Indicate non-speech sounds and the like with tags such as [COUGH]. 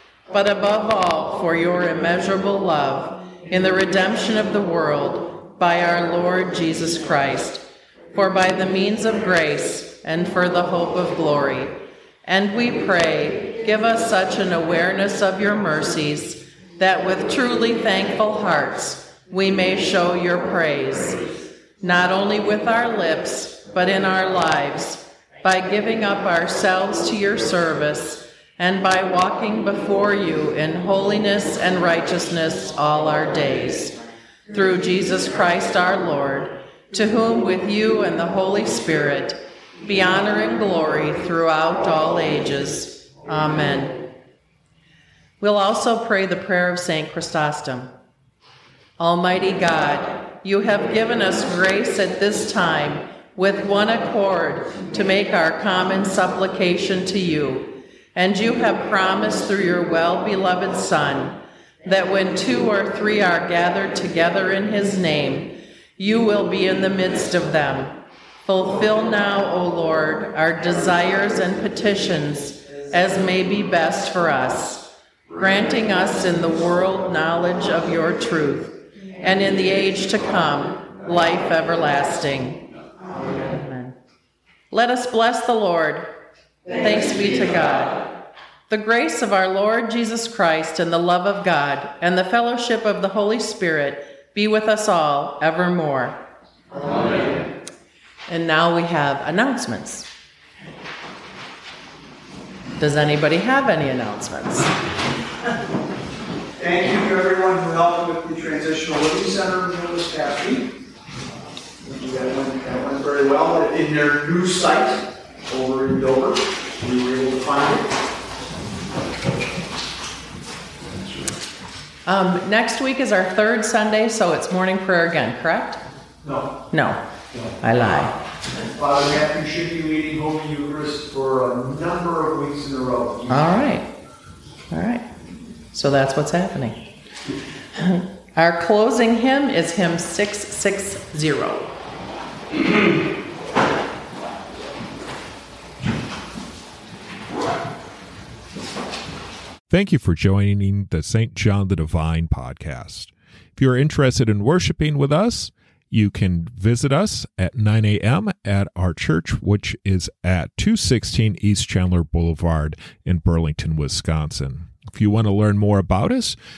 but above all for your immeasurable love in the redemption of the world by our Lord Jesus Christ, for by the means of grace and for the hope of glory. And we pray, give us such an awareness of your mercies that with truly thankful hearts we may show your praise, not only with our lips, but in our lives, by giving up ourselves to your service and by walking before you in holiness and righteousness all our days through Jesus Christ our Lord, to whom with you and the Holy Spirit be honor and glory throughout all ages. Amen. We'll also pray the prayer of St. Chrysostom. Almighty God, you have given us grace at this time with one accord to make our common supplication to you, and you have promised through your well beloved Son that when two or three are gathered together in his name, you will be in the midst of them. Fulfill now, O Lord, our desires and petitions as may be best for us, granting us in the world knowledge of your truth, and in the age to come, life everlasting. Amen. Let us bless the Lord. Thanks be to God. The grace of our Lord Jesus Christ and the love of God and the fellowship of the Holy Spirit be with us all evermore. Amen. And now we have announcements. Does anybody have any announcements? Thank you to everyone who helped with the Transitional Living Center meal this past week. That went very well. In their new site over in Dover, we were able to find it. Um, next week is our third Sunday, so it's morning prayer again, correct? No. No, I lie. Father Matthew should be leading Holy Eucharist for a number of weeks in a row. All right. All right. So that's what's happening. Our closing hymn is hymn 660. [CLEARS THROAT] Thank you for joining the St. John the Divine podcast. If you're interested in worshiping with us, you can visit us at 9 a.m. at our church, which is at 216 East Chandler Boulevard in Burlington, Wisconsin. If you want to learn more about us,